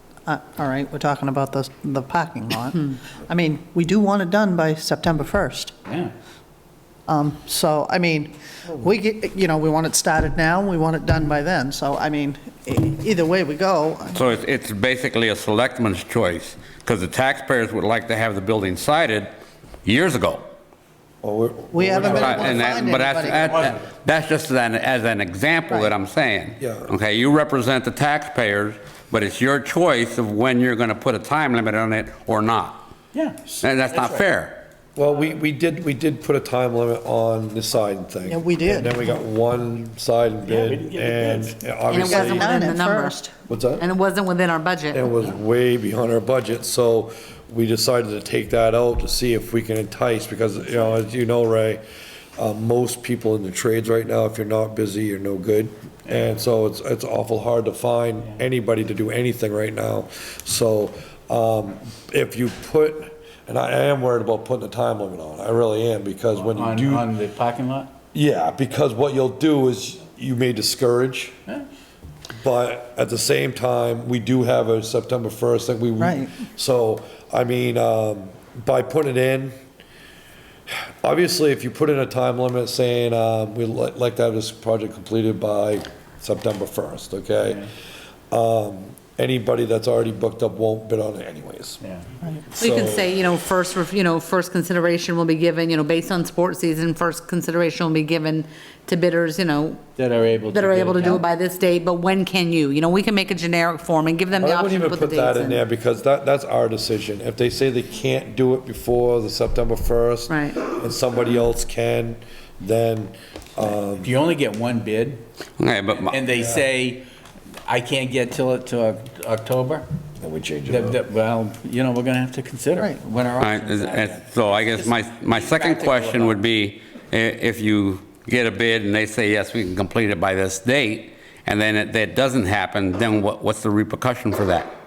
uh, all right, we're talking about the, the parking lot. I mean, we do want it done by September 1st. Yeah. Um, So, I mean, we, get- you know, we want it started now, we want it done by then. So, I mean, e- either way we go, So it's, it's basically a selectman's choice, because the taxpayers would like to have the building cited years ago. Well, we're- we we're not- haven't been Right, able to and that- find But that's, anybody. that- that's just an, as an example that I'm saying. Yeah. Okay, you represent the taxpayers, but it's your choice of when you're gonna put a time limit on it or not. Yeah. And that's not right. fair. Well, we, we did, we did put a time limit on the siding thing. Yeah, we did. And then we got one siding bid, didn't get and the bids. And it wasn't obviously, Done within the at number. first. What's that? And it wasn't within our it budget. was way beyond our budget, so we decided to take that out to see if we can entice, because, you know, as you know, Ray, uh, most people in the trades right now, if you're not busy, you're no good. And so it's, it's awful hard to find anybody to do anything right now. So, um, if you put, and I am worried about putting a time limit on, it. I really am, because when you On, do. on the parking lot? Yeah, because what you'll do is you may discourage, Yeah. but at the same time, we do have a September 1st that we. Right. So, I mean, um, by putting it in, obviously, if you put in a time limit saying, um, we'd li- like to have this project completed by September 1st, okay? Um, Anybody that's already booked up won't bid on it anyways. Yeah. So you can So- say, you know, first, ref- you know, first consideration will be given, you know, based on sports season, first consideration will be given to bidders, you know, That are able to. that are able to do yeah. it by this date, but when can you? You know, we can make a generic form and give them the I wouldn't option to even put the put that dates in in. there because that, that's our decision. If they say they can't do it before the September 1st. Right. And somebody else can, then, If you only get one bid, Okay, but my- and they say, I can't get till it to Oc- October, then we change that- it up. that- well, you know, we're gonna have to consider it. Right. What our All right, options is- are is- then. So I guess my, my Just be second practical question about would be, i- if you get a bid and they say, yes, we can complete it by this date, and then it- that doesn't happen, then what, what's the repercussion for that?